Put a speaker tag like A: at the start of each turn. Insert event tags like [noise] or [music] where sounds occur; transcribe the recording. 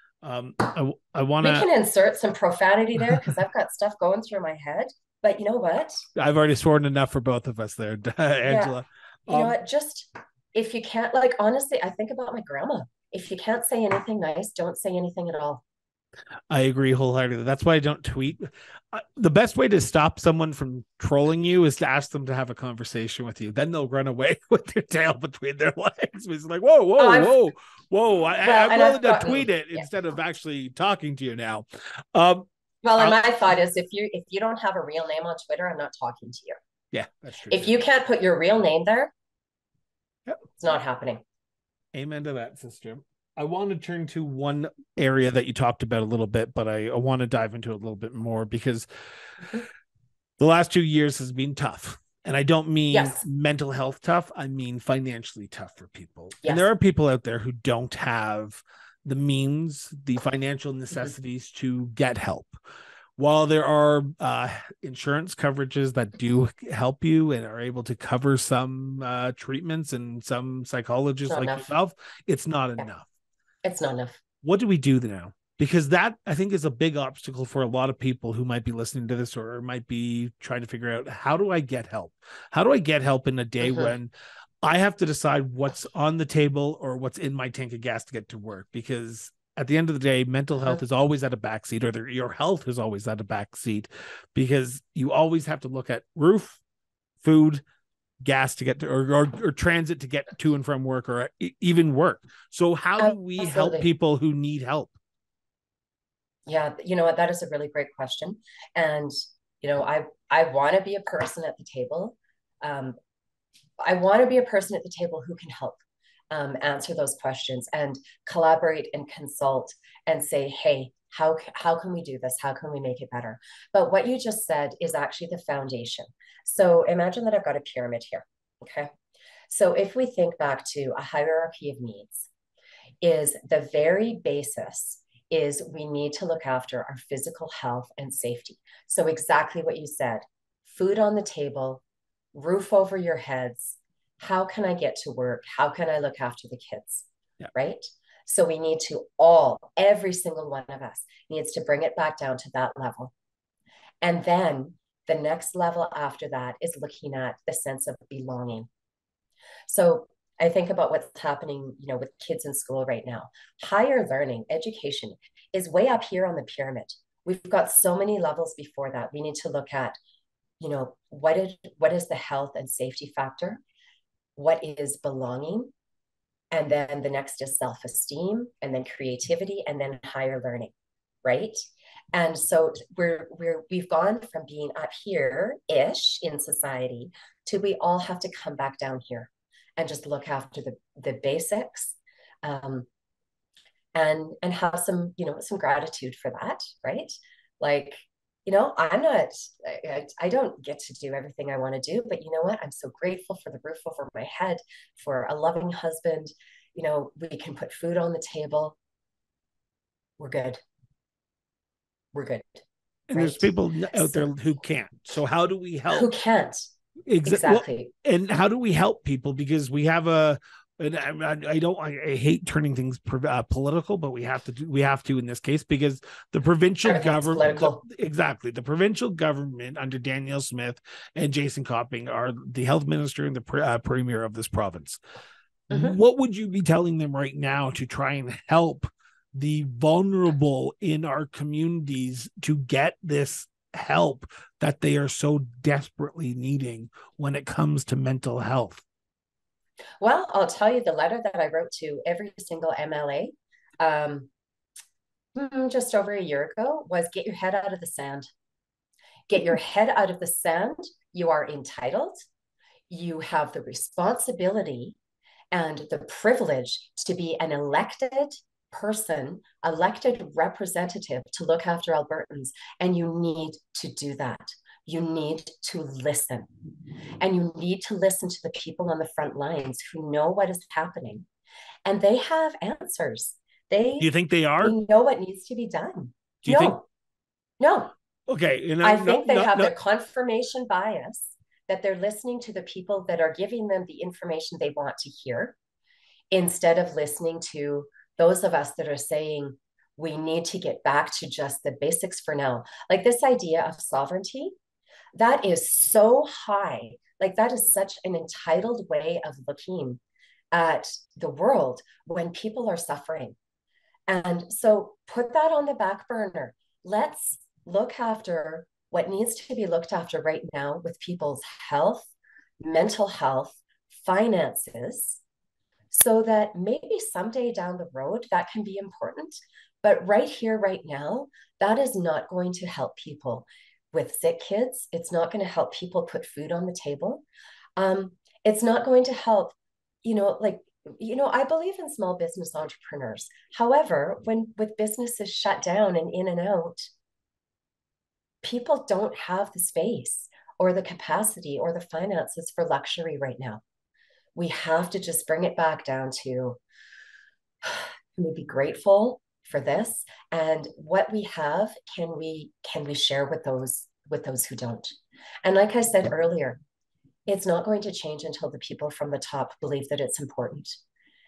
A: um i, I want to
B: we can insert some profanity there because i've got stuff going through my head but you know what?
A: I've already sworn enough for both of us there, [laughs] Angela.
B: Yeah. You um, know what? Just if you can't, like, honestly, I think about my grandma. If you can't say anything nice, don't say anything at all.
A: I agree wholeheartedly. That's why I don't tweet. Uh, the best way to stop someone from trolling you is to ask them to have a conversation with you. Then they'll run away [laughs] with their tail between their legs. It's like, whoa, whoa, oh, whoa, whoa! I, well, am willing to tweet it yeah. instead of actually talking to you now. Um,
B: well, and my thought is if you if you don't have a real name on Twitter, I'm not talking to you.
A: Yeah, that's true.
B: If you can't put your real name there, yep. it's not happening.
A: Amen to that, sister. I want to turn to one area that you talked about a little bit, but I, I want to dive into it a little bit more because mm-hmm. the last two years has been tough. And I don't mean yes. mental health tough, I mean financially tough for people. Yes. And there are people out there who don't have the means, the financial mm-hmm. necessities to get help. While there are uh, insurance coverages that do help you and are able to cover some uh, treatments and some psychologists like enough. yourself, it's not yeah. enough.
B: It's not enough.
A: What do we do now? Because that I think is a big obstacle for a lot of people who might be listening to this or might be trying to figure out how do I get help? How do I get help in a day mm-hmm. when I have to decide what's on the table or what's in my tank of gas to get to work because at the end of the day, mental health is always at a backseat, or the, your health is always at a backseat because you always have to look at roof, food, gas to get to, or, or, or transit to get to and from work, or even work. So, how do we Absolutely. help people who need help?
B: Yeah, you know what? That is a really great question, and you know, I I want to be a person at the table. Um, I want to be a person at the table who can help um, answer those questions and collaborate and consult and say, hey, how, how can we do this? How can we make it better? But what you just said is actually the foundation. So imagine that I've got a pyramid here. Okay. So if we think back to a hierarchy of needs, is the very basis is we need to look after our physical health and safety. So exactly what you said, food on the table, roof over your heads. How can I get to work? How can I look after the kids? Yeah. Right. So we need to all, every single one of us needs to bring it back down to that level. And then the next level after that is looking at the sense of belonging. So I think about what's happening, you know, with kids in school right now. Higher learning, education is way up here on the pyramid. We've got so many levels before that. We need to look at you know what is what is the health and safety factor what is belonging and then the next is self-esteem and then creativity and then higher learning right? And so we're we're we've gone from being up here ish in society to we all have to come back down here and just look after the the basics um, and and have some you know some gratitude for that right? Like you know, I'm not, I, I, don't get to do everything I want to do, but you know what? I'm so grateful for the roof over my head, for a loving husband. You know, we can put food on the table. We're good. We're good.
A: And right? there's people out there who can't. So how do we help?
B: Who can't?
A: Exa- exactly. Well, and how do we help people? Because we have a and I, I don't I, hate turning things uh, political, but we have to do, we have to in this case because the provincial government the, exactly the provincial government under Danielle Smith and Jason Copping are the health minister and the uh, premier of this province. Mm-hmm. What would you be telling them right now to try and help the vulnerable in our communities to get this help that they are so desperately needing when it comes to mental health?
B: Well, I'll tell you the letter that I wrote to every single MLA um, mm, just over a year ago was get your head out of the sand. Get your head out of the sand. You are entitled. You have the responsibility and the privilege to be an elected person, elected representative to look after Albertans. And you need to do that. You need to listen. And you need to listen to the people on the front lines who know what is happening. And they have answers. They
A: do you think they are?
B: They know what needs to be done.
A: Do you
B: no.
A: think
B: no.
A: Okay.
B: I think no, they no, have the confirmation bias that they're listening to the people that are giving them the information they want to hear instead of listening to those of us that are saying we need to get back to just the basics for now. Like this idea of sovereignty, that is so high. Like that is such an entitled way of looking at the world when people are suffering. And so put that on the back burner. Let's look after what needs to be looked after right now with people's health, mental health, finances, so that maybe someday down the road that can be important. But right here, right now, that is not going to help people with sick kids. It's not going to help people put food on the table. Um, it's not going to help, you know, like, you know, I believe in small business entrepreneurs. However, when with businesses shut down and in and out, people don't have the space or the capacity or the finances for luxury right now. We have to just bring it back down to [sighs] can we be grateful for this and what we have can we can we share with those with those who don't? And like i said earlier it's not going to change until the people from the top believe that it's important.